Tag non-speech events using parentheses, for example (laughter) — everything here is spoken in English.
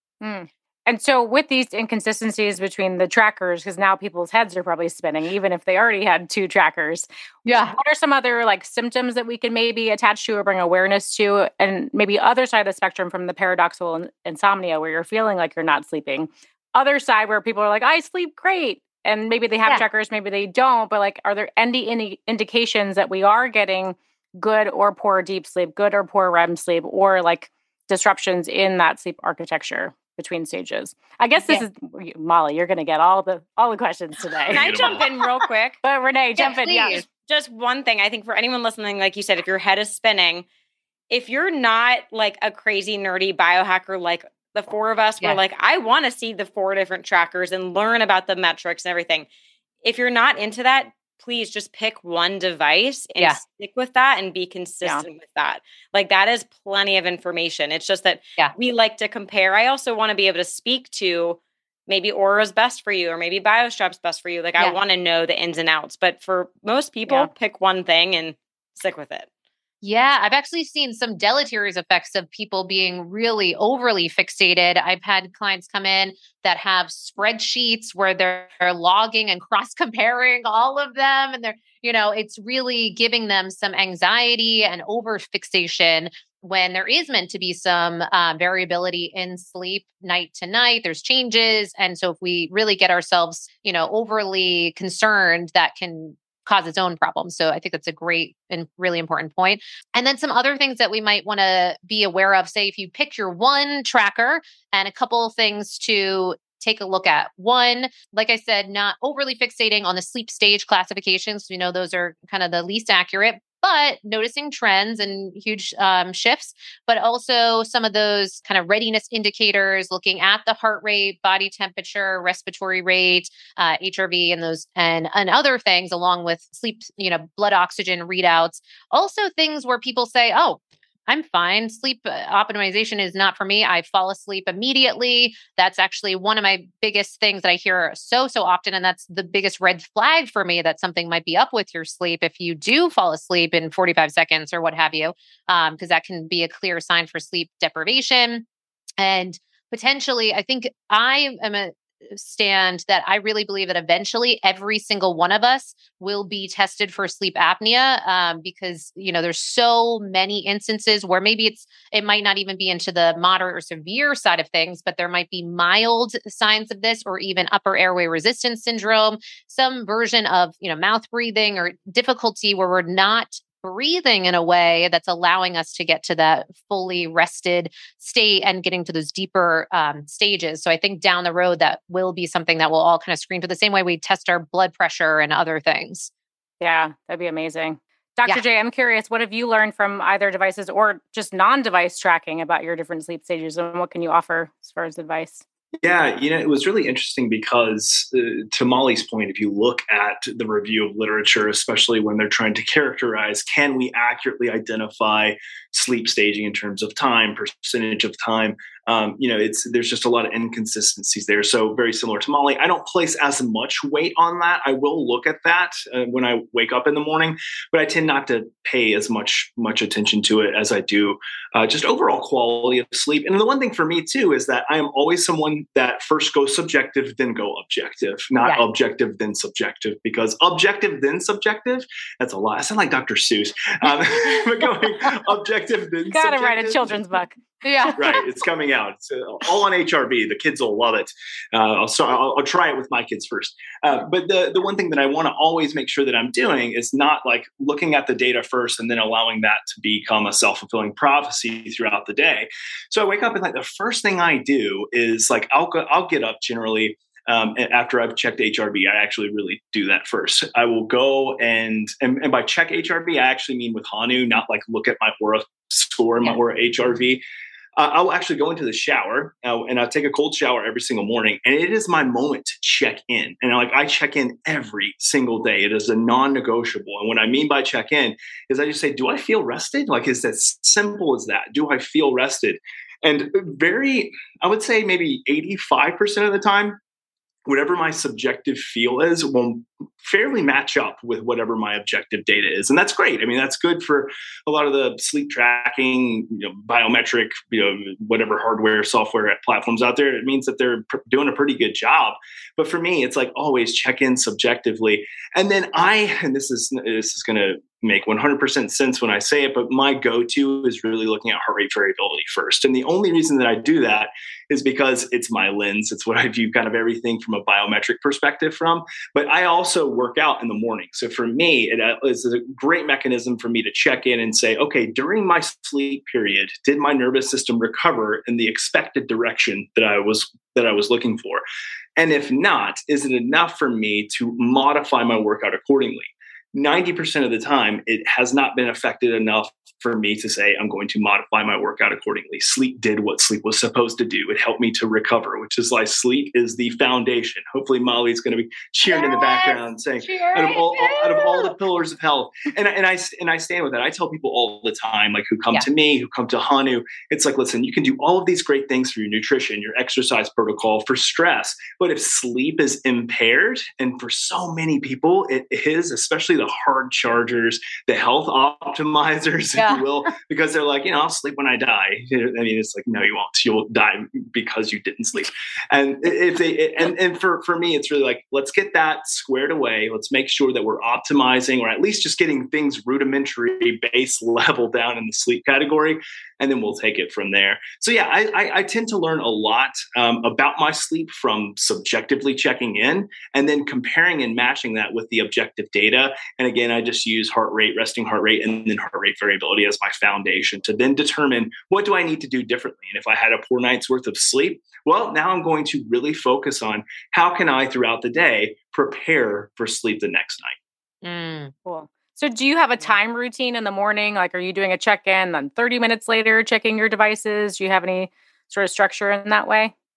Mm. And so, with these inconsistencies between the trackers, because now people's heads are probably spinning, even if they already had two trackers. Yeah. What are some other like symptoms that we can maybe attach to or bring awareness to? And maybe other side of the spectrum from the paradoxical insomnia, where you're feeling like you're not sleeping. Other side where people are like, I sleep great. And maybe they have yeah. trackers, maybe they don't. But like, are there any, any indications that we are getting good or poor deep sleep, good or poor REM sleep, or like disruptions in that sleep architecture? Between stages. I guess this yeah. is Molly. You're going to get all the all the questions (laughs) today. Can I jump in real quick? but Renee, jump in. Yeah, just one thing. I think for anyone listening, like you said, if your head is spinning, if you're not like a crazy nerdy biohacker like the four of us, yeah. we're like, I want to see the four different trackers and learn about the metrics and everything. If you're not into that, please just pick one device and yeah. stick with that and be consistent yeah. with that. Like that is plenty of information. It's just that yeah. we like to compare. I also want to be able to speak to maybe Oura's best for you or maybe BioStrap's best for you. Like I want to know the ins and outs. But for most people, pick one thing and stick with it. Yeah, I've actually seen some deleterious effects of people being really overly fixated. I've had clients come in that have spreadsheets where they're, logging and (laughs) cross comparing all of them. And they're, you know, it's really giving them some anxiety and over fixation when there is meant to be some uh, variability in sleep night to night there's changes and so if we really get ourselves you know overly concerned that can cause its own problems. So I think that's a great and really important point. And then some other things that we might want to be aware of say if you pick your one tracker and a couple things to take a look at. One, like I said, not overly fixating on the sleep stage classifications. We know those are kind of the least accurate, but noticing trends and huge um, shifts, but also some of those kind of readiness indicators, looking at the heart rate, body temperature, respiratory rate, uh, HRV, and those and and other things, along with sleep, you know, blood oxygen readouts. Also, things where people say, "Oh, I'm fine. Sleep uh, optimization is not for me. I fall asleep immediately. That's actually one of my biggest things that I hear so, so often. And that's the biggest red flag for me that something might be up with your sleep if you do fall asleep in 45 seconds or what have you, because um, that can be a clear sign for sleep deprivation. And potentially, I think I am a stand that I really believe that eventually every single one of us will be tested for sleep apnea um, because you know there's so many instances where maybe it's it might not even be into the moderate or severe side of things, but there might be mild signs of this or even upper airway resistance syndrome, some version of you know mouth breathing or difficulty where we're not breathing in a way that's allowing us to get to that fully rested state and getting to those deeper um, stages. So I think down the road, that will be something that we'll all kind of screen for the same way we test our blood pressure and other things. Yeah, that'd be amazing. Dr. Yeah. J, I'm curious, what have you learned from either devices or just non device tracking about your different sleep stages and what can you offer as far as advice? Yeah, you know, it was really interesting because, uh, to Molly's point, if you look at the review of literature, especially when they're trying to characterize, can we accurately identify sleep staging in terms of time, percentage of time? Um, you know, it's there's just a lot of inconsistencies there. So very similar to Molly, I don't place as much weight on that. I will look at that uh, when I wake up in the morning, but I tend not to pay as much much attention to it as I do uh, just overall quality of sleep. And the one thing for me too is that I am always someone that first goes subjective, then go objective, not objective then subjective, because objective then subjective that's a lot. I sound like Dr. Seuss, um, (laughs) but going (laughs) objective then gotta write a children's book. Yeah. (laughs) right. It's coming out. It's all on HRV. The kids will love it. Uh, I'll, start, I'll, I'll, try it with my kids first. Uh, but the, the one thing that I want to always make sure that I'm doing is not like looking at the data first and then allowing that to become a self fulfilling prophecy throughout the day. So I wake up and like the first thing I do is like I'll go, I'll get up generally um, after I've checked HRV, I actually really do that first. I will go and, and, and by check HRV, I actually mean with Hanu, not like look at my Oura score and my Oura HRV uh, I'll actually go into the shower uh, and I'll take a cold shower every single morning. And it is my moment to check in. And like I check in every single day. It is a non-negotiable. And what I mean by check in is I just say, do I feel rested? Like it's as simple as that. Do I feel rested? And very, I would say maybe 85% of the time, whatever my subjective feel is will fairly match up with whatever my objective data is. And that's great. I mean that's good for a lot of the sleep tracking you know biometric you know whatever hardware software platforms out there. It means that they're pr- doing a pretty good job. But for me it's like always check in subjectively. And then i and this is this is going to make 100% sense when I say it, but my go to is really looking at heart rate variability first. And the only reason that I do that is because it's my lens. It's what I view kind of everything from a biometric perspective from. But I also work out in the morning. So for me, it uh, a great mechanism for me to check in and say, okay, during my sleep period, did my nervous system recover in the expected direction that I was that I was looking for? And if not, is it enough for me to modify my workout accordingly? 90% of the time, it has not been affected enough for me to say I'm going to modify my workout accordingly. Sleep did what sleep was supposed to do. It helped me to recover, which is why sleep is the foundation. Hopefully, Molly's going to be cheering yes, in the background, saying, out, of all, out of all the pillars of health," and, and I and I stand with that. I tell people all the time, like who come yeah. to me, who come to Hanu, it's like, listen, you can do all of these great things for your nutrition, your exercise protocol, for stress, but if sleep is impaired, and for so many people it is, especially the hard chargers, the health optimizers. (laughs) Yeah (laughs) will, because they're like, you know, I'll sleep when I die. (laughs) I mean, it's like, no, you won't. You'll die because you didn't sleep. And if they, and, and for, for me, it's really like, let's get that squared away. Let's make sure that we're optimizing or at least just getting things rudimentary base (laughs) level down in the sleep category and then we'll take it from there. So yeah, I, I, I tend to learn a lot um, about my sleep from subjectively checking in and then comparing and matching that with the objective data. And again, I just use heart rate, resting heart rate, and then heart rate variability as my foundation to then determine what do I need to do differently. And if I had a poor night's worth of sleep, well, now I'm going to really focus on how can I throughout the day prepare for sleep the next night. Mm, cool. So, do you have a time routine in the morning? Like, are you doing a check in, then 30 minutes later checking your devices? Do you have any sort of structure in that way?